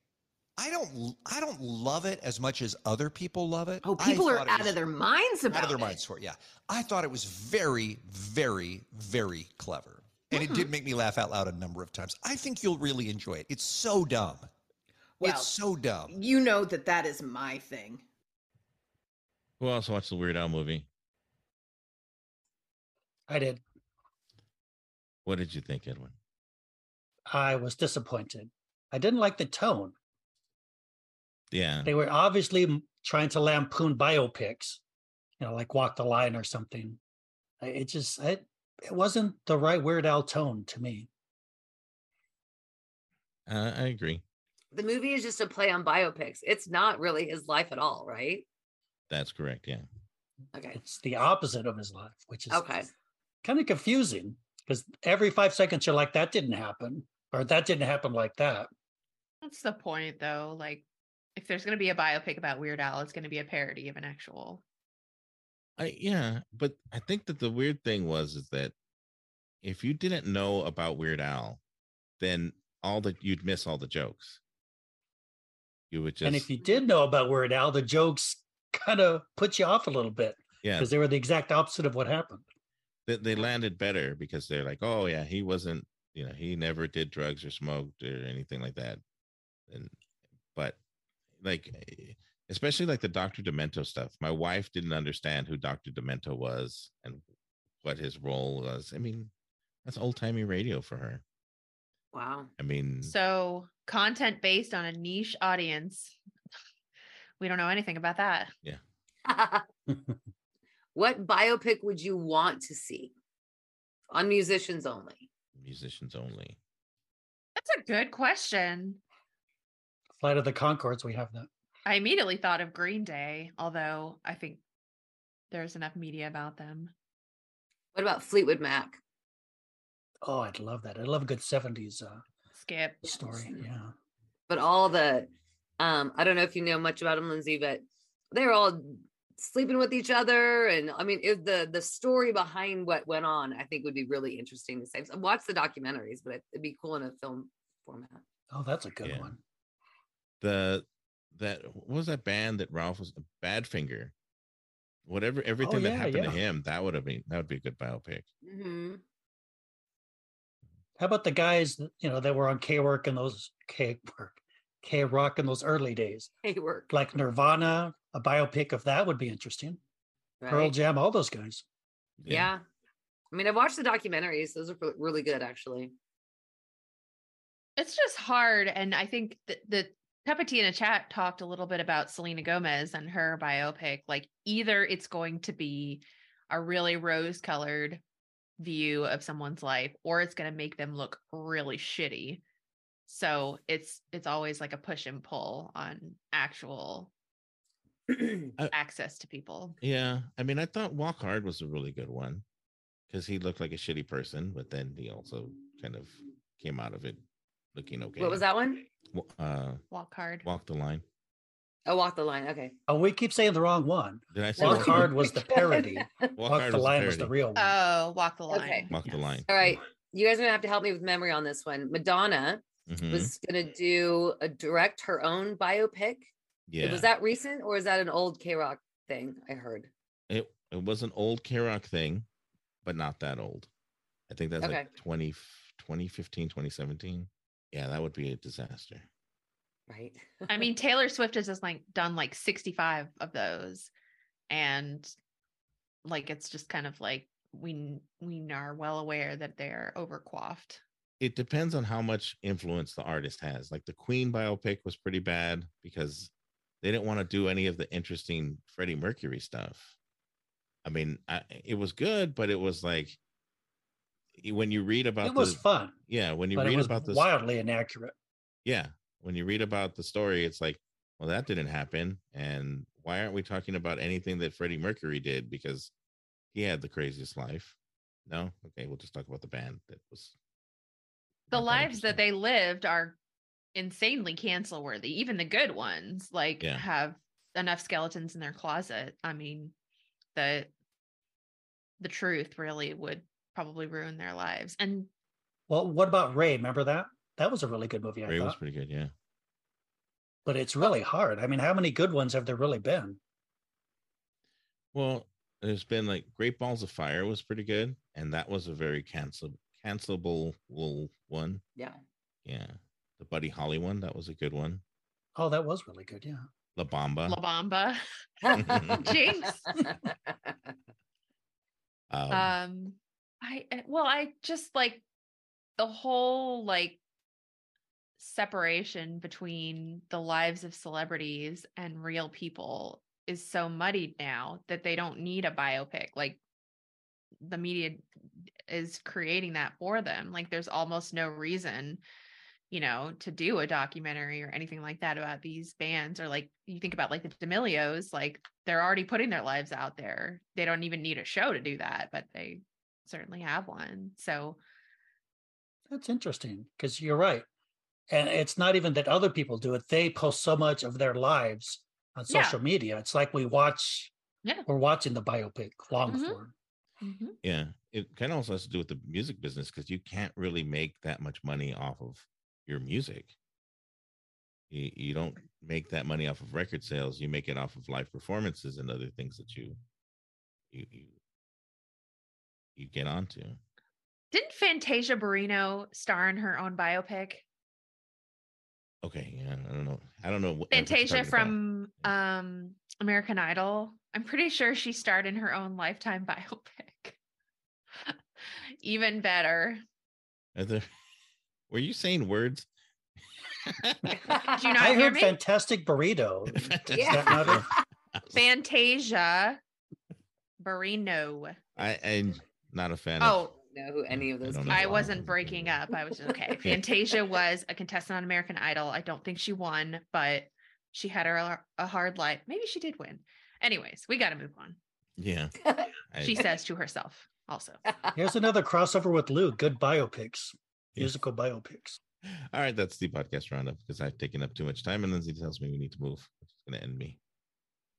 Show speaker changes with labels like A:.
A: I don't l- I don't love it as much as other people love it. Oh,
B: people are out of their minds
A: Out
B: about
A: of their
B: it.
A: minds for it. Yeah. I thought it was very very very clever. And
B: Hmm.
A: it did make me laugh out loud a number of times. I think you'll really enjoy it. It's so dumb.
B: Well,
A: it's so dumb.
B: You know that that is my thing.
C: Who else watched the Weird Al movie?
D: I did.
C: What did you think, Edwin?
D: I was disappointed. I didn't like the tone.
C: Yeah,
D: They were obviously m- trying to lampoon biopics, you know, like Walk the Line or something. I- It just it, it wasn't the right Weird Al tone to me.
C: uh, I agree.
E: the movie is just a play on biopics. It's not really his life at all, right?
C: That's correct. Yeah.
E: Okay.
D: It's the opposite of his life, which is
E: Okay.
D: kind of confusing because every five seconds you're like, that didn't happen, or that didn't happen like that.
F: What's the point though? Like, if there's gonna be a biopic about Weird Al, it's gonna be a parody of an actual.
C: I yeah, but I think that the weird thing was is that if you didn't know about Weird Al, then all that you'd miss all the jokes. You would just
D: And if you did know about Weird Al, the jokes kind of put you off a little bit
C: yeah,
D: because they were the exact opposite of what happened.
C: they, they landed better because they're like, oh yeah, he wasn't, you know, he never did drugs or smoked or anything like that. And but like eh, especially like the Dr. Demento stuff. My wife didn't understand who Dr. Demento was and what his role was. I mean, that's old timey radio for her.
E: Wow.
C: I mean,
F: So content based on a niche audience. we don't know anything about that.
E: What biopic would you want to see on musicians only?
C: musicians only.
F: That's a good question.
D: Flight of the Concords, we have that.
F: I immediately thought of Green Day, although I think there's enough media about them.
E: What about Fleetwood Mac?
D: Oh, I'd love that. I love a good 70s uh,
F: Skip.
D: story. Yeah.
E: But all the, um, I don't know if you know much about them, Lindsay, but they're all sleeping with each other, and I mean, it, the the story behind what went on, I think, would be really interesting to say. Watch the documentaries, but it'd be cool in a film format.
D: Oh, that's a good one.
C: The that what was that band that Ralph was Badfinger. Whatever everything that
D: Oh, yeah,
C: happened to
D: yeah.
C: him, that would have been that would be a good biopic.
E: Mm-hmm.
D: How about the guys that you know that were on K work and those K work, K Rock in those early days.
E: They work.
D: Like Nirvana, a biopic of that would be interesting. Pearl
E: Right.
D: Jam, all those guys.
E: Yeah. I mean, I've watched the documentaries. Those are re- really good, actually.
F: It's just hard. And I think the, the cup of tea in a chat talked a little bit about Selena Gomez and her biopic. Like either it's going to be a really rose colored view of someone's life, or it's going to make them look really shitty. So it's it's always like a push and pull on actual access to people.
C: Yeah, I mean, I thought Walk Hard was a really good one because he looked like a shitty person, but then he also kind of came out of it looking okay.
E: What was that one?
C: Wa- Uh,
F: Walk hard.
C: Walk the line.
E: Oh, Walk the Line. Okay.
D: Oh, we keep saying the wrong one.
C: Did I say
D: Walk
C: Walk-
D: Hard was the parody. Walk,
C: Hard
D: the
C: was the
D: Line was the
C: parody.
D: real one.
F: Oh, Walk the Line.
E: Okay.
C: Walk the line.
E: All right. You guys are going to have to help me with memory on this one. Madonna
C: Mhm.
E: was going to do a direct her own biopic.
C: Yeah,
E: Was that recent or is that an old K Rock thing I heard?
C: it. It was an old K Rock thing, but not that old. I think that's
E: Okay.
C: like 20, 2015, 2017. Yeah, that would be a disaster.
E: Right.
F: I mean, Taylor Swift has just like done like 65 of those. And like it's just kind of like we kn- we are well aware that they're overquaffed.
C: it depends on how much influence the artist has. Like the Queen biopic was pretty bad because they didn't want to do any of the interesting Freddie Mercury stuff. I mean, I, it was good, but it was like y- when you read about
D: It was
C: the-
D: fun,
C: Yeah, when you
D: but it
C: read
D: was
C: about this,
D: wildly inaccurate.
C: yeah, when you read about the story, it's like, well, that didn't happen, and why aren't we talking about anything that Freddie Mercury did because he had the craziest life? No, okay, we'll just talk about the band that was
F: The lives that they lived are insanely cancel worthy. Even the good ones like
C: Yeah.
F: have enough skeletons in their closet. I mean, the the truth really would probably ruin their lives. And
D: Well, what about Ray? Remember that? That was a really good movie, I
C: Ray
D: thought.
C: was pretty good, yeah.
D: But it's really hard. I mean, how many good ones have there really been?
C: Well, there's been like Great Balls of Fire was pretty good, and that was a very cancel cancelable one.
E: Yeah.
C: Yeah, the Buddy Holly one that was a good one.
D: Oh, that was really good. Yeah.
C: La Bamba.
F: La Bamba. Jinx.
C: Um,
F: um i I- well i just like the whole like separation between the lives of celebrities and real people is so muddied now that they don't need a biopic like the media is creating that for them like there's almost no reason you know to do a documentary or anything like that about these bands or like you think about like the D'Amelios like they're already putting their lives out there they don't even need a show to do that but they certainly have one so
D: That's interesting because you're right. And it's not even that other people do it. They post so much of their lives on
F: Yeah.
D: social media. It's like we watch,
F: Yeah.
D: we're watching the biopic long
F: Mhm.
D: form.
C: yeah, it kind of also has to do with the music business because you can't really make that much money off of your music. You, you don't make that money off of record sales. You make it off of live performances and other things that you you you, you get onto.
F: didn't fantasia barrino star in her own biopic
C: Okay, yeah, I don't know. I don't know. what- what you're
F: fantasia
C: talking about.
F: from um american idol i'm pretty sure she starred in her own lifetime biopic even better
C: Are there- were you saying words?
F: do you not
D: I
F: hear
D: heard
F: me
D: Fantastic Burrito. Is that not it?
F: fantasia barrino
C: I am not a fan. of,
F: oh
E: know who any of those
C: don't know.
F: I wasn't breaking up. I was just okay.
C: Yeah.
F: Fantasia was a contestant on American Idol. I don't think she won, but she had her a hard life. Maybe she did win. Anyways, we got to move on.
C: yeah. I-
F: She says to herself also.
D: Here's another crossover with Lou. Good biopics, musical biopics.
C: All right, that's the podcast roundup because I've taken up too much time, and Lindsay tells me we need to move, which is going to end me.